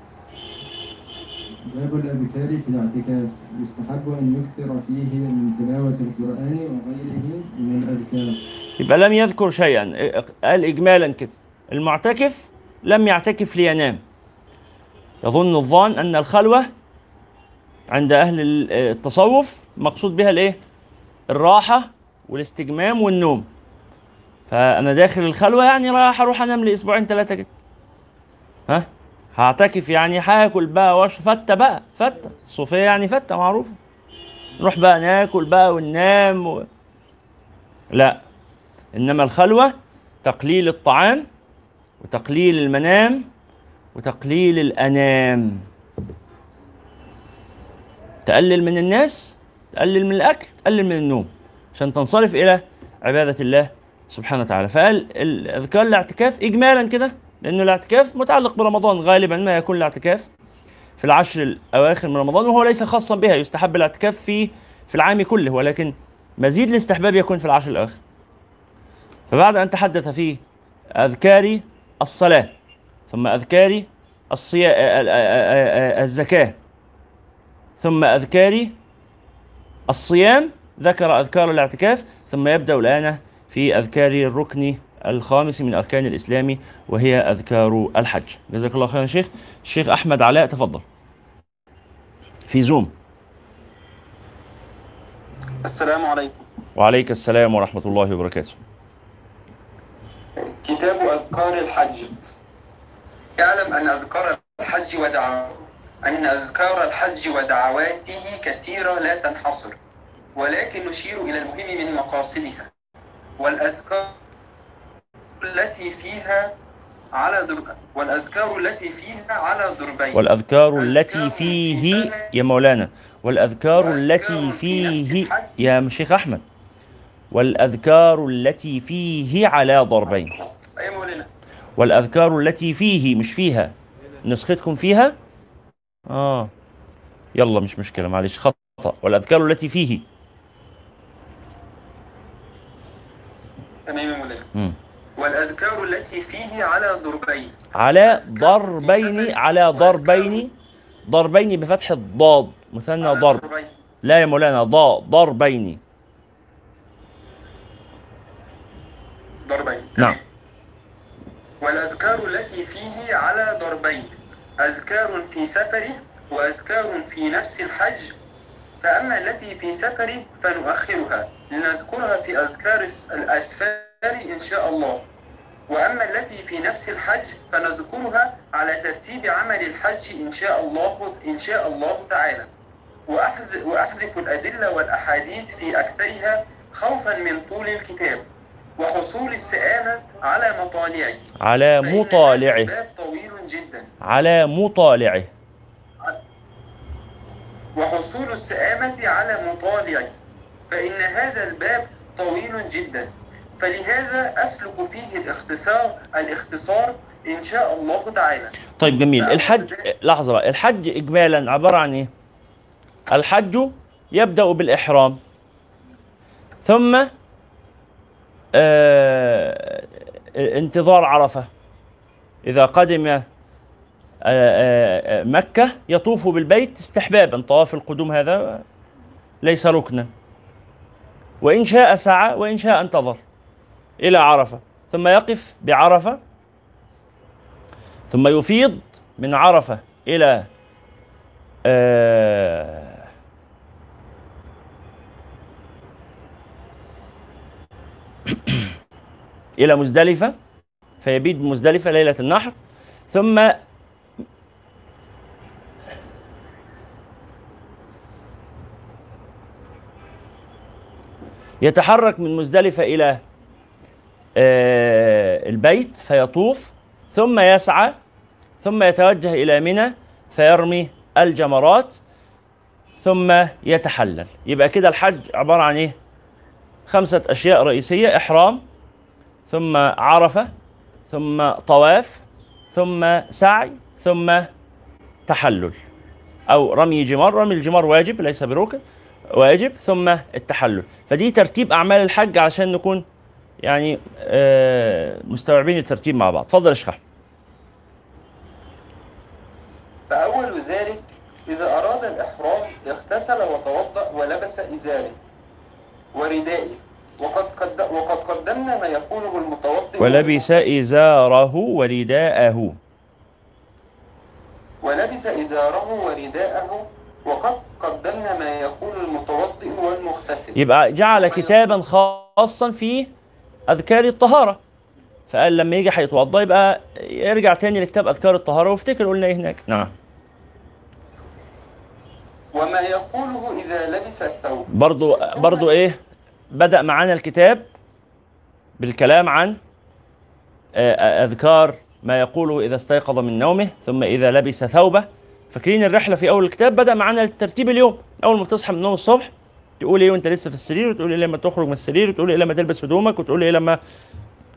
باب الأذكار في الاعتكاف. يستحب أن يكثر فيه من تلاوة القرآن وغيره من الأذكار. يبقى لم يذكر شيئا. قال إجمالا كده. المعتكف لم يعتكف لينام. يظن الظان أن الخلوة عند أهل ال- التصوف مقصود بها الإيه؟ الراحة والاستجمام والنوم. فأنا داخل الخلوة يعني رايح أروح أنام لي أسبوعين ثلاثة كده. ها؟ هعتكف يعني هاكل بقى واش فتة بقى فتة الصوفية يعني فتة معروفة نروح بقى ناكل بقى وننام و... لا. إنما الخلوة تقليل الطعام وتقليل المنام وتقليل الأنام. تقلل من الناس تقلل من الأكل تقلل من النوم. عشان تنصرف إلى عبادة الله سبحانه وتعالى. فقال الأذكار الاعتكاف إجمالا كده. لأنه الاعتكاف متعلق برمضان غالبا ما يكون الاعتكاف في العشر الأواخر من رمضان وهو ليس خاصا بها يستحب الاعتكاف في في العام كله ولكن مزيد الاستحباب يكون في العشر الأواخر. فبعد أن تحدث في أذكار الصلاة ثم أذكار الصيا... الزكاة ثم أذكار الصيام ذكر أذكار الاعتكاف ثم يبدأ الآن في أذكار الركن الخامس من أركان الإسلام وهي أذكار الحج. جزاك الله خيرا شيخ. الشيخ أحمد علاء تفضل. في زوم السلام عليكم. وعليك السلام ورحمة الله وبركاته. كتاب أذكار الحج. اعلم أن أذكار الحج ودعا أن أذكار الحج ودعواته كثيرة لا تنحصر ولكن نشير إلى المهم من مقاصدها والأذكار التي فيها على در... والأذكار التي فيها على ضربين والأذكار التي فيه يا مولانا. والأذكار التي فيه يا شيخ أحمد. والأذكار التي فيه على ضربين. أي مولانا؟ والأذكار التي فيه مش فيها نسختكم فيها؟ آه. يلا مش مشكلة معلش خطأ. والأذكار التي فيه. تمام يا مولانا. والأذكار التي فيه على ضربين. على ضربين على ضربين ضربين بفتح الضاد. مثنى ضرب. لا يا مولانا ضاء ضربين. ضربين. نعم. والأذكار التي فيه على ضربين. أذكار في سفره وأذكار في نفس الحج. فأما التي في سفره فنؤخرها. لنذكرها في أذكار الأسفار إن شاء الله. وأما التي في نفس الحج فنذكرها على ترتيب عمل الحج إن شاء الله إن شاء الله تعالى. وأحذ وأحذف الأدلة والأحاديث في أكثرها خوفا من طول الكتاب وحصول السآمة على مطالعه. على مطالعه. طويل جدا. على مطالعه. وحصول السآمة على مطالعه. فإن هذا الباب طويل جدا. فلهذا أسلك فيه الاختصار الاختصار إن شاء الله تعالى. طيب جميل. الحج لحظة بقى. الحج إجمالا عبارة عن إيه؟ الحج يبدأ بالإحرام. ثم آه انتظار عرفة. إذا قدم آه آه مكة يطوف بالبيت استحبابا. طواف القدوم هذا ليس ركنا. وإن شاء سعى وإن شاء انتظر. إلى عرفة ثم يقف بعرفة ثم يفيض من عرفة إلى آه إلى مزدلفة فيبيت بمزدلفة ليلة النحر ثم يتحرك من مزدلفة إلى البيت فيطوف ثم يسعى ثم يتوجه إلى منى فيرمي الجمرات ثم يتحلل. يبقى كده الحج عبارة عن إيه؟ خمسة أشياء رئيسية إحرام ثم عرفة ثم طواف ثم سعي ثم تحلل. أو رمي جمار رمي الجمار واجب ليس بركن واجب ثم التحلل. فدي ترتيب أعمال الحج عشان نكون يعني آه مستوعبين الترتيب مع بعض. شيخ أحمد. فأول ذلك إذا أراد الإحرام اغتسل وتوضأ ولبس إزاره وردائه. وقد قد وقد قدمنا ما يقوله المتوضئ ولبس إزاره ورداءه. ولبس إزاره ورداءه. وقد قدمنا ما يقول المتوضئ والمغتسل. يبقى جعل كتابا خاصا في أذكار الطهارة. فقال لما يجي هيتوضا يبقى يرجع تاني لكتاب أذكار الطهارة وافتكر قلنا إيه هناك. نعم. وما يقوله إذا لبس الثوب. برضو برضو إيه؟ بدأ معانا الكتاب بالكلام عن آه، أذكار ما يقوله إذا استيقظ من نومه ثم إذا لبس ثوبه. فاكرين الرحلة في أول الكتاب؟ بدأ معانا ترتيب اليوم. أول ما تصحى من النوم الصبح تقول إيه وأنت لسه في السرير وتقول إيه لما تخرج من السرير وتقول إيه لما تلبس هدومك وتقول إيه لما